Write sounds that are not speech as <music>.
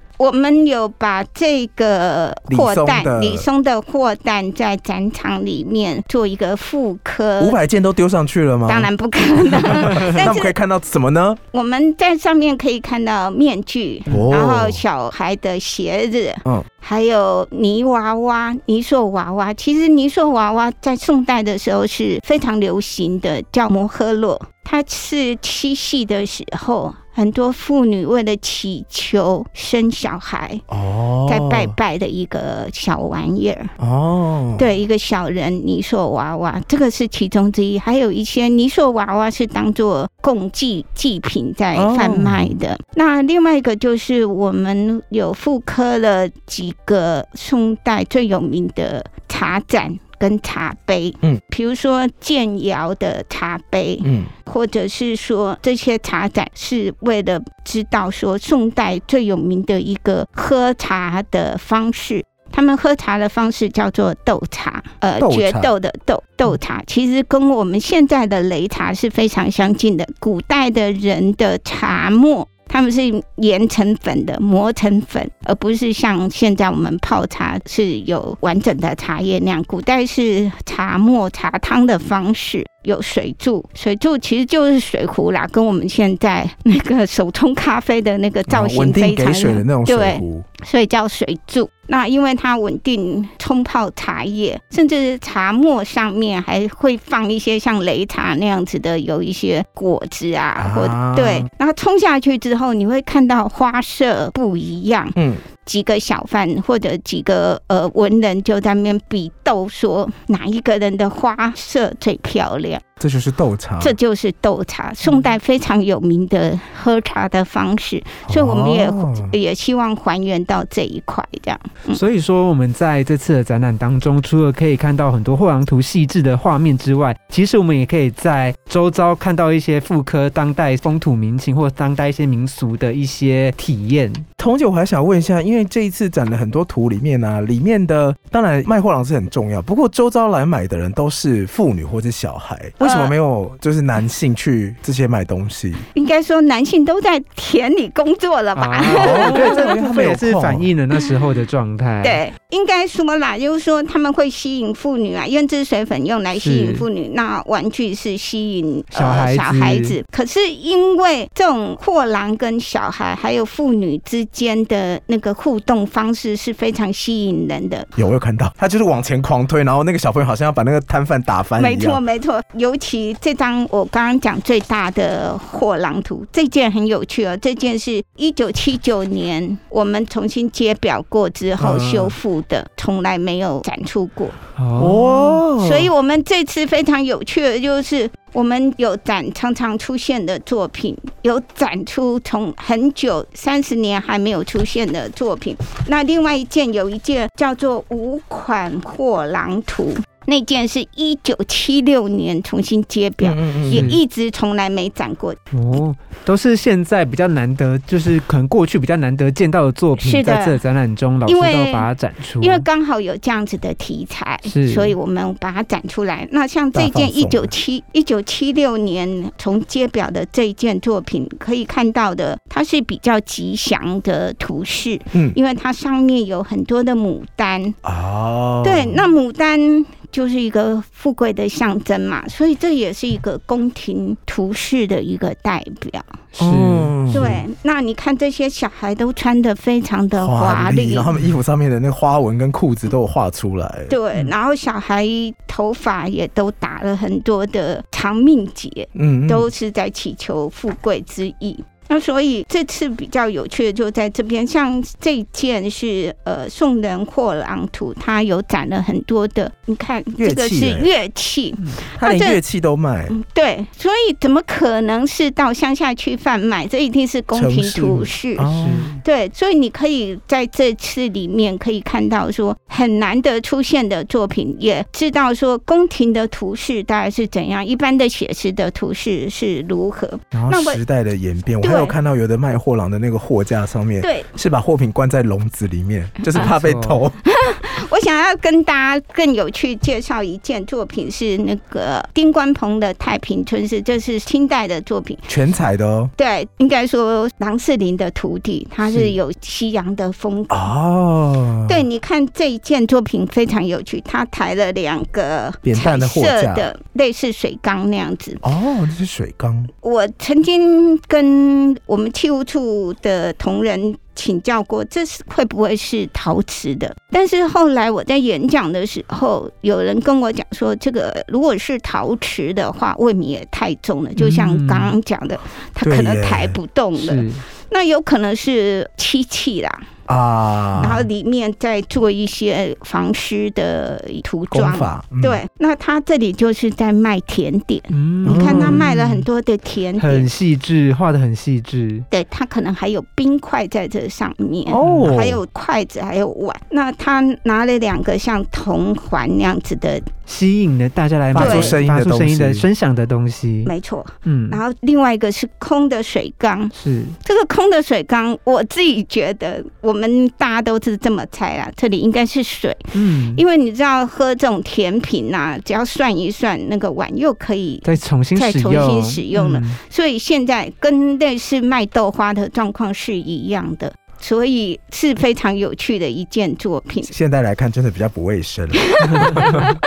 我们有把这个货李松的担，李松的货担在展场里面做一个复刻。五百件都丢上去了吗？当。然不可能，那 <laughs> 但是我们可以看到什么呢？我们在上面可以看到面具，哦然后小孩的鞋子，嗯还有泥娃娃、泥塑娃娃。其实泥塑娃娃在宋代的时候是非常流行的，叫摩诃洛。它是七夕的时候，很多妇女为了祈求生小孩，哦，在拜拜的一个小玩意儿。哦，，对，一个小人泥塑娃娃，这个是其中之一。还有一些泥塑娃娃是当做供祭祭品在贩卖的。那另外一个就是我们有复刻了几个宋代最有名的茶盏。跟茶杯，嗯，比如说建窑的茶杯，嗯，或者是说这些茶盏是为了知道说宋代最有名的一个喝茶的方式。他们喝茶的方式叫做斗茶，呃决斗的斗斗茶，其实跟我们现在的擂茶是非常相近的。古代的人的茶末。他们是研成粉的，磨成粉，而不是像现在我们泡茶是有完整的茶叶那样。古代是茶末、茶汤的方式，有水柱，水柱其实就是水壶啦，跟我们现在那个手冲咖啡的那个造型非常给水的那种水对，壶，所以叫水柱。那因为它稳定冲泡茶叶，甚至茶末上面还会放一些像擂茶那样子的，有一些果子啊，啊或对，然后冲下去之后，你会看到花色不一样。嗯，几个小贩或者几个呃文人就在那边比斗，说哪一个人的花色最漂亮。здоровья. 这就是斗茶，这就是斗茶，宋代非常有名的喝茶的方式，所以我们也、哦也希望还原到这一块，这样。嗯。所以说，我们在这次的展览当中，除了可以看到很多画廊图细致的画面之外，其实我们也可以在周遭看到一些妇科当代风土民情或当代一些民俗的一些体验。同姐，我还想问一下，因为这一次展了很多图里面啊，里面的当然卖货郎是很重要，不过周遭来买的人都是妇女或者小孩，为什么没有就是男性去这些买东西？应该说男性都在田里工作了吧？哦对这个 <laughs> 部分也是反映了那时候的状态。<laughs> 对，应该说啦，就是说他们会吸引妇女啊，胭脂水粉用来吸引妇女，那玩具是吸引小孩小孩子。可是因为这种货郎跟小孩还有妇女之间的那个互动方式是非常吸引人的，有，我有看到，他就是往前狂推，然后那个小朋友好像要把那个摊贩打翻没错，没错。尤其这张我刚刚讲最大的货郎图，这件很有趣哦。这件是一九七九年我们重新揭表过之后嗯修复的，从来没有展出过。哦，哦，所以我们这次非常有趣的就是。我们有展常常出现的作品，有展出从很久三十年还没有出现的作品。那另外一件有一件叫做《五款货郎图》，那件是一九七六年重新揭表，嗯也一直从来没展过。哦，都是现在比较难得，就是可能过去比较难得见到的作品，在这展览中，老师都把它展出。因为刚好有这样子的题材是，所以我们把它展出来。那像这件一九七一九七六年从揭表的这一件作品，可以看到的，它是比较吉祥的图示，嗯因为它上面有很多的牡丹。哦，对，那牡丹就是一个富贵的象征嘛，所以这也是一个宫廷图式的一个代表。是、嗯对，那你看这些小孩都穿的非常的华丽然后他们衣服上面的那花纹跟裤子都有画出来。对，然后小孩头发也都打了很多的长命结，嗯，嗯都是在祈求富贵之意。那所以这次比较有趣的就在这边，像这件是呃宋人货郎图，它有展了很多的，你看这个是乐器，他连乐器都卖，嗯，对，所以怎么可能是到乡下去贩卖？这一定是宫廷图式。哦，对，所以你可以在这次里面可以看到说很难得出现的作品，也知道说宫廷的图式大概是怎样，一般的写实的图式是如何。然后那时代的演变，有看到有的卖货郎的那个货架上面对，是把货品关在笼子里面，就是怕被偷。<laughs> 我想要跟大家更有趣介绍一件作品，是那个丁关鹏的《太平春事》，这是清代的作品。全彩的哦。对，应该说郎世林的徒弟，他是是有西洋的风格。哦，对，，你看这一件作品非常有趣，他抬了两个扁担的货架的，类似水缸那样子。哦，那是水缸，我曾经跟我们器物处的同仁请教过，这是会不会是陶瓷的？但是后来我在演讲的时候，有人跟我讲说，这个如果是陶瓷的话，未免也太重了，就像刚刚讲的，它可能抬不动了。是那有可能是漆器啦，啊，然后里面再做一些防湿的涂装。法，嗯，对，那他这里就是在卖甜点，嗯你看他卖了很多的甜点很，细致，画的很细致。对他可能还有冰块在这上面。哦，还有筷子，还有碗。那他拿了两个像铜环那样子的，吸引了大家来买发出声音的发出声音的声响的东西。没错。嗯，然后另外一个是空的水缸，是这个空的水缸，我自己觉得我们大家都是这么猜啦，这里应该是水，嗯，因为你知道喝这种甜品呐、只要算一算，那个碗又可以。再重新再重使用，新使用了嗯所以现在跟类似卖豆花的状况是一样的，所以是非常有趣的一件作品。现在来看真的比较不卫生。